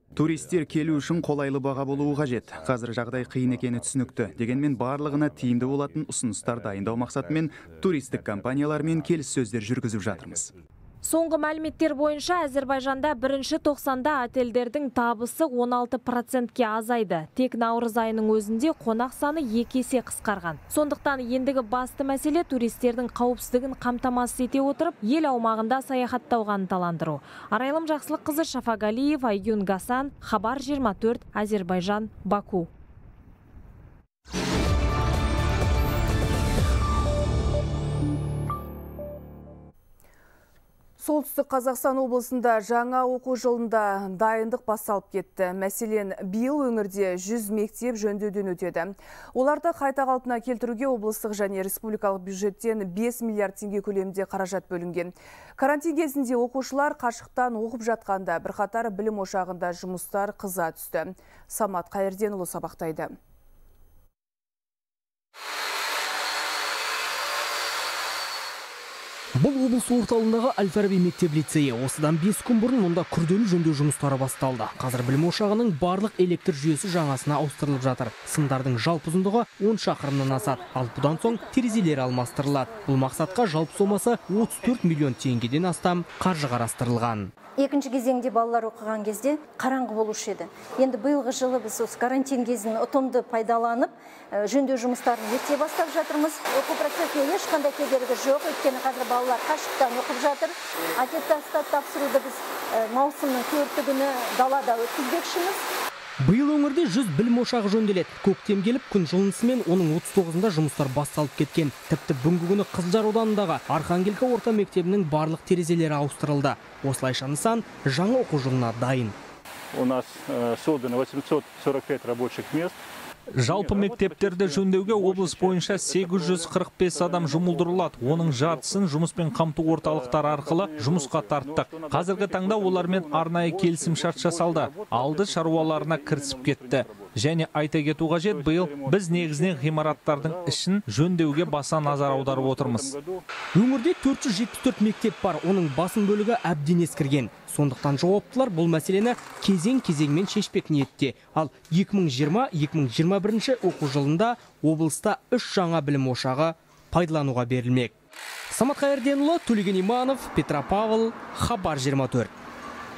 туристер келу үшін қолайлы баға болуы қажет. Қазір жағдай қиын екені түсінікті. Дегенмен барлығына тиімді болатын ұсыныстар дайындау мақсатымен туристік компаниялармен келіссөздер жүргізіп жатырмыз. Соңғы мәліметтер бойынша Әзербайжанда бірінші тоқсанда отельдердің табысы 16 процентке азайды. Тек наурыз айының өзінде қонақ саны екі есе қысқарған. Сондықтан ендігі басты мәселе туристердің қауіпсіздігін қамтамасыз ете отырып, ел аумағында саяхаттауға ынталандыру. Арайлым жақсылық қызы Шафагалиев, Айгюн Гасан, Хабар 24, Әзербайжан, Баку. Солтүстік Қазақстан облысында жаңа оқу жылында дайындық басталып кетті. Мәселен, биыл өңірде 100 мектеп жөндеуден өтеді. Оларды қайта қалпына келтіруге облыстық және республикалық бюджеттен 5 миллиард теңге көлемінде қаражат бөлінген. Карантин кезінде оқушылар қашықтан оқып жатқанда бірқатар білім ошағында жұмыстар қыза түсті. Самат Қайырденұлы сабақтайды. Бұл облыс орталығындағы әл-фараби мектеп лицейі. Осыдан 5 күн бұрын мұнда күрделі жөндеу жұмыстары басталды. Қазір білім ошағының барлық электр жүйесі жаңасына ауыстырылып жатыр. Сымдардың жалпы ұзындығы 10 шақырымнан асады. Ал бұдан соң терезелер алмастырылады. Бұл мақсатқа жалпы сомасы 34 миллион теңгеден астам қаржы қарастырылған екінші кезеңде балалар оқыған кезде қараңғы болушы еді енді биылғы жылы біз осы карантин кезін ұтымды пайдаланып жөндеу жұмыстарын ерте бастап жатырмыз оқу процесіне ешқандай кедергі жоқ өйткені қазір балалар қашықтан оқып жатыр. Аттестат тапсыруды біз маусымның төрті күні далада өткізбекшіміз. Биыл өңірде жүз білім ошағы жөнделеді. Көктем келіп күн жылынысымен оның 39-ында жұмыстар басталып кеткен. Тіпті бүгінгі күні қызылжар ауданындағы архангелка орта мектебінің барлық терезелері ауыстырылды. Осылайша нысан жаңа оқу жылына дайын. У нас э, создано 845 рабочих мест. Жалпы мектептерді жөндеуге облыс бойынша 845 адам жұмылдырылады. Оның жартысын жұмыспен қамту орталықтары арқылы жұмысқа тарттық. Қазіргі таңда олармен арнайы келісім шарт жасалды. Алды шаруаларына кірісіп кетті. Және айта кету қажет биыл біз негізінен ғимараттардың ішін жөндеуге баса назар аударып отырмыз. Өңірде 474 мектеп бар оның басым бөлігі әбден ескірген. Сондықтан жауаптылар бұл мәселені кезең кезеңмен шешпек ниетте. Ал 2020-2021 оқу жылында облыста үш жаңа білім ошағы пайдалануға берілмек. Самат қайырденұлы төлеген иманов петропавл хабар 24